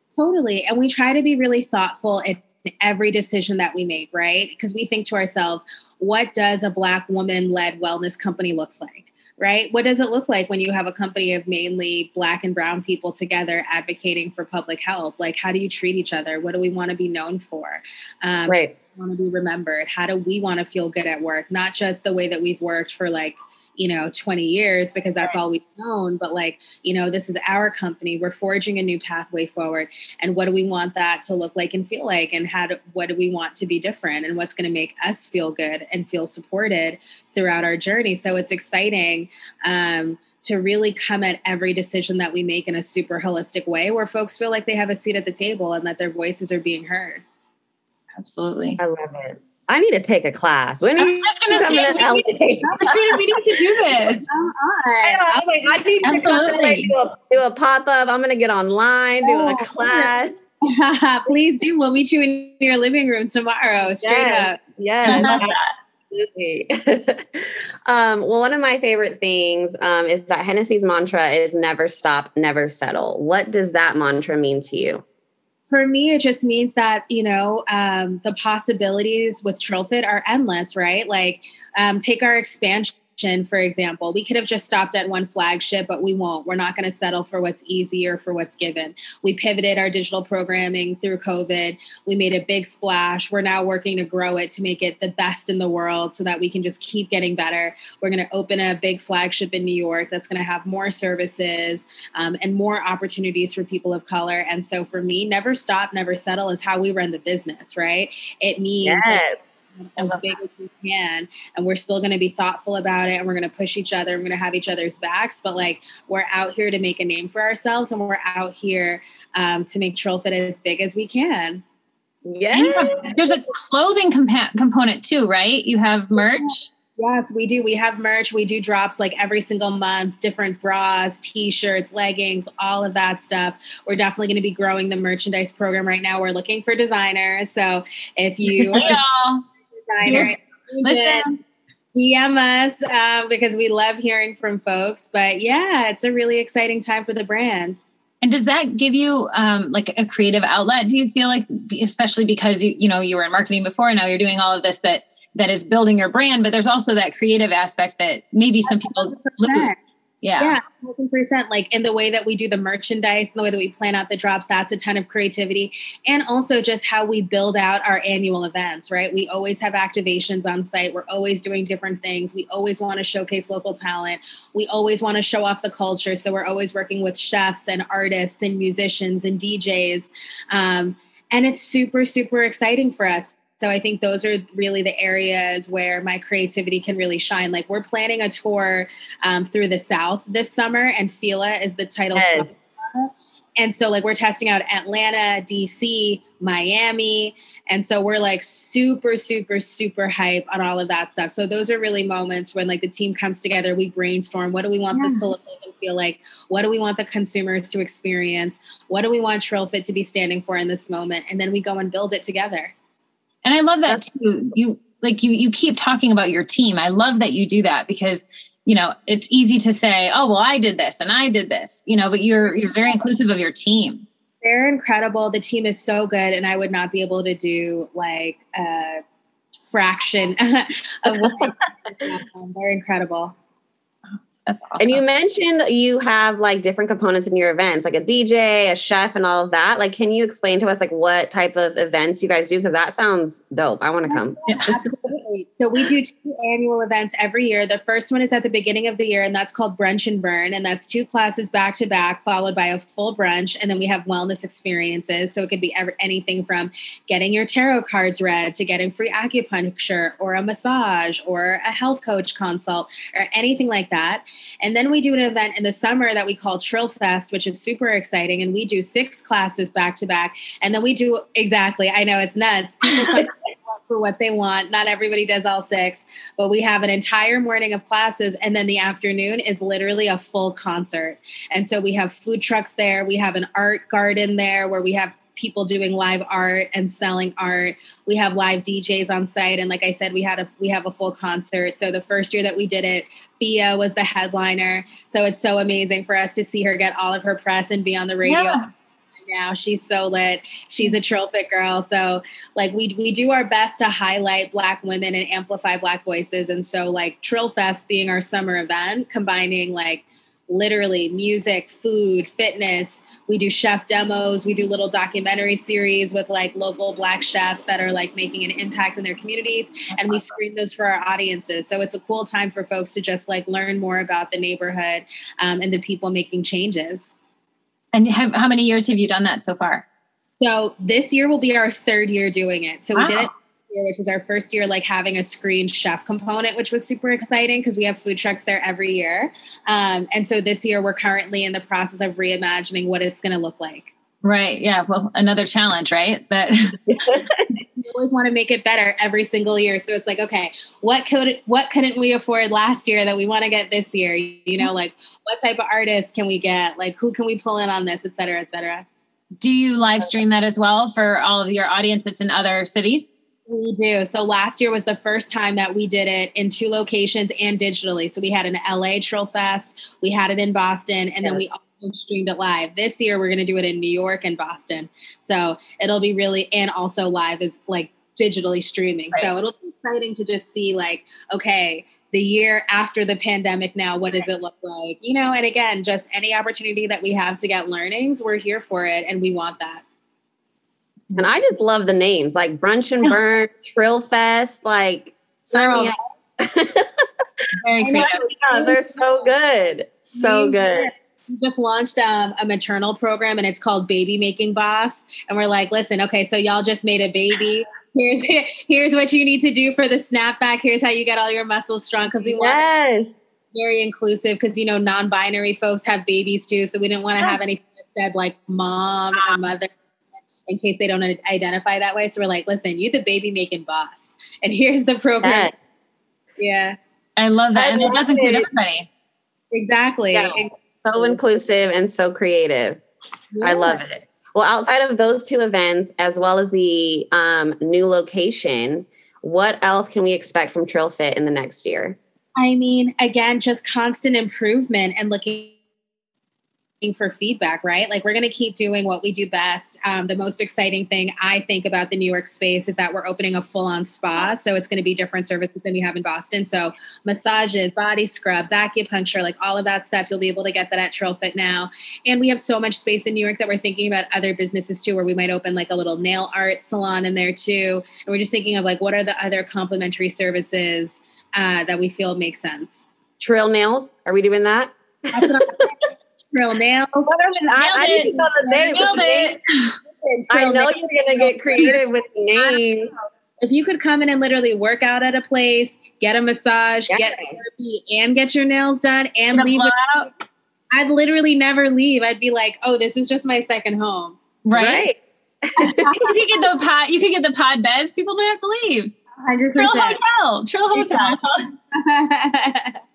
Totally. And we try to be really thoughtful in every decision that we make, right? Because we think to ourselves, what does a black woman led wellness company looks like? Right? What does it look like when you have a company of mainly black and brown people together advocating for public health? Like, how do you treat each other? What do we want to be known for? Um, right. Want to be remembered? How do we want to feel good at work? Not just the way that we've worked for like you know 20 years because that's all we've known but like you know this is our company. We're forging a new pathway forward. And what do we want that to look like and feel like? And how do what do we want to be different? And what's going to make us feel good and feel supported throughout our journey? So it's exciting um, to really come at every decision that we make in a super holistic way where folks feel like they have a seat at the table and that their voices are being heard. Absolutely. I love it I need to take a class. When I was just going to say, we need, we need to do this. I, know, I was like, I need to do a, do a pop up. I'm going to get online, do a class. Please do. We'll meet you in your living room tomorrow. Straight yes, up. Yes. Absolutely. um, well, one of my favorite things um, is that Hennessy's mantra is never stop, never settle. What does that mantra mean to you? For me, it just means that, you know, um, the possibilities with TrillFit are endless, right? Like, um, take our expansion for example. We could have just stopped at one flagship, but we won't. We're not going to settle for what's easy or for what's given. We pivoted our digital programming through COVID. We made a big splash. We're now working to grow it to make it the best in the world so that we can just keep getting better. We're going to open a big flagship in New York that's going to have more services um, and more opportunities for people of color. And so for me, never stop, never settle is how we run the business, right? It means yes. like, as big as we can and we're still going to be thoughtful about it and we're going to push each other and we're going to have each other's backs but like we're out here to make a name for ourselves and we're out here um, to make TrillFit as big as we can yeah there's a clothing compa- component too right you have merch Yes, we do. We have merch. We do drops like every single month, different bras, t-shirts, leggings, all of that stuff. We're definitely going to be growing the merchandise program right now. We're looking for designers. So if you designer. Listen. DM us um, because we love hearing from folks. But yeah, it's a really exciting time for the brand. And does that give you um, like a creative outlet? Do you feel like, especially because you you know you were in marketing before, and now you're doing all of this that that is building your brand, but there's also that creative aspect that maybe some people lose. Yeah. Yeah, percent. Like in the way that we do the merchandise, the way that we plan out the drops, that's a ton of creativity. And also just how we build out our annual events, right? We always have activations on site. We're always doing different things. We always want to showcase local talent. We always want to show off the culture. So we're always working with chefs and artists and musicians and DJs. Um, and it's super, super exciting for us. So I think those are really the areas where my creativity can really shine. Like we're planning a tour um, through the South this summer, and Fila is the title. Yes. And so, like, we're testing out Atlanta, DC, Miami. And so, we're like super, super, super hype on all of that stuff. So, those are really moments when, like, the team comes together, we brainstorm what do we want yeah. this to look like and feel like? What do we want the consumers to experience? What do we want TrillFit to be standing for in this moment? And then we go and build it together. And I love that too. You like you you keep talking about your team. I love that you do that because you know it's easy to say, oh well, I did this and I did this, you know, but you're you're very inclusive of your team. They're incredible. The team is so good, and I would not be able to do like a fraction of what they're incredible. That's awesome. And you mentioned you have like different components in your events, like a DJ, a chef, and all of that. Like, can you explain to us like what type of events you guys do? Because that sounds dope. I want to come. So we do two annual events every year. The first one is at the beginning of the year, and that's called Brunch and Burn, and that's two classes back to back, followed by a full brunch, and then we have wellness experiences. So it could be ever, anything from getting your tarot cards read to getting free acupuncture or a massage or a health coach consult or anything like that. And then we do an event in the summer that we call Trill Fest, which is super exciting. And we do six classes back to back. And then we do exactly, I know it's nuts. for what they want. Not everybody does all six, but we have an entire morning of classes, and then the afternoon is literally a full concert. And so we have food trucks there. We have an art garden there where we have people doing live art and selling art. We have live DJs on site, and like I said, we had a we have a full concert. So the first year that we did it, Bia was the headliner. So it's so amazing for us to see her get all of her press and be on the radio. Yeah now. She's so lit. She's a Trill Fit girl. So like we we do our best to highlight black women and amplify black voices. And so like Trill Fest being our summer event, combining like literally music, food, fitness. We do chef demos. We do little documentary series with like local black chefs that are like making an impact in their communities. And we screen those for our audiences. So it's a cool time for folks to just like learn more about the neighborhood um, and the people making changes. And have, how many years have you done that so far? So this year will be our third year doing it. So wow. we did it year, which is our first year, like having a screen chef component, which was super exciting because we have food trucks there every year. Um, and so this year, we're currently in the process of reimagining what it's going to look like. Right. Yeah. Well, another challenge, right? That we always want to make it better every single year. So it's like, okay, what could what couldn't we afford last year that we want to get this year? You know, like what type of artist can we get? Like who can we pull in on this, et cetera, et cetera. Do you live stream that as well for all of your audience that's in other cities? We do. So last year was the first time that we did it in two locations and digitally. So we had an LA Trill Fest, we had it in Boston, and yes. then we also streamed it live. This year we're going to do it in New York and Boston. So it'll be really and also live is like digitally streaming. Right. So it'll be exciting to just see like okay, the year after the pandemic now what does it look like? You know, and again, just any opportunity that we have to get learnings, we're here for it and we want that. And I just love the names like Brunch and Burn, Trill Fest, like sign me Very yeah, they're so good. So good we just launched um, a maternal program and it's called Baby Making Boss. And we're like, listen, okay, so y'all just made a baby. Here's here's what you need to do for the snapback. Here's how you get all your muscles strong because we want yes. very inclusive because you know non-binary folks have babies too. So we didn't want to have anything that said like mom or mother in case they don't identify that way. So we're like, listen, you the baby making boss, and here's the program. Yes. Yeah, I love that, I and it does include everybody. Exactly. Yeah so inclusive and so creative. Yeah. I love it. Well, outside of those two events, as well as the um, new location, what else can we expect from Trill Fit in the next year? I mean, again, just constant improvement and looking for feedback, right? Like we're going to keep doing what we do best. Um, the most exciting thing I think about the New York space is that we're opening a full on spa. So it's going to be different services than we have in Boston. So massages, body scrubs, acupuncture, like all of that stuff. You'll be able to get that at Trill Fit now. And we have so much space in New York that we're thinking about other businesses too, where we might open like a little nail art salon in there too. And we're just thinking of like what are the other complementary services uh, that we feel make sense. Trill nails. Are we doing that? Trill nails. I, I need to know the name. I know you're gonna get creative with names. If you could come in and literally work out at a place, get a massage, yes. get therapy, and get your nails done, and leave it, I'd literally never leave. I'd be like, "Oh, this is just my second home." Right. right. you could get the pod. You could get the pod beds. People don't have to leave. Hundred percent. Trill hotel. Trill hotel.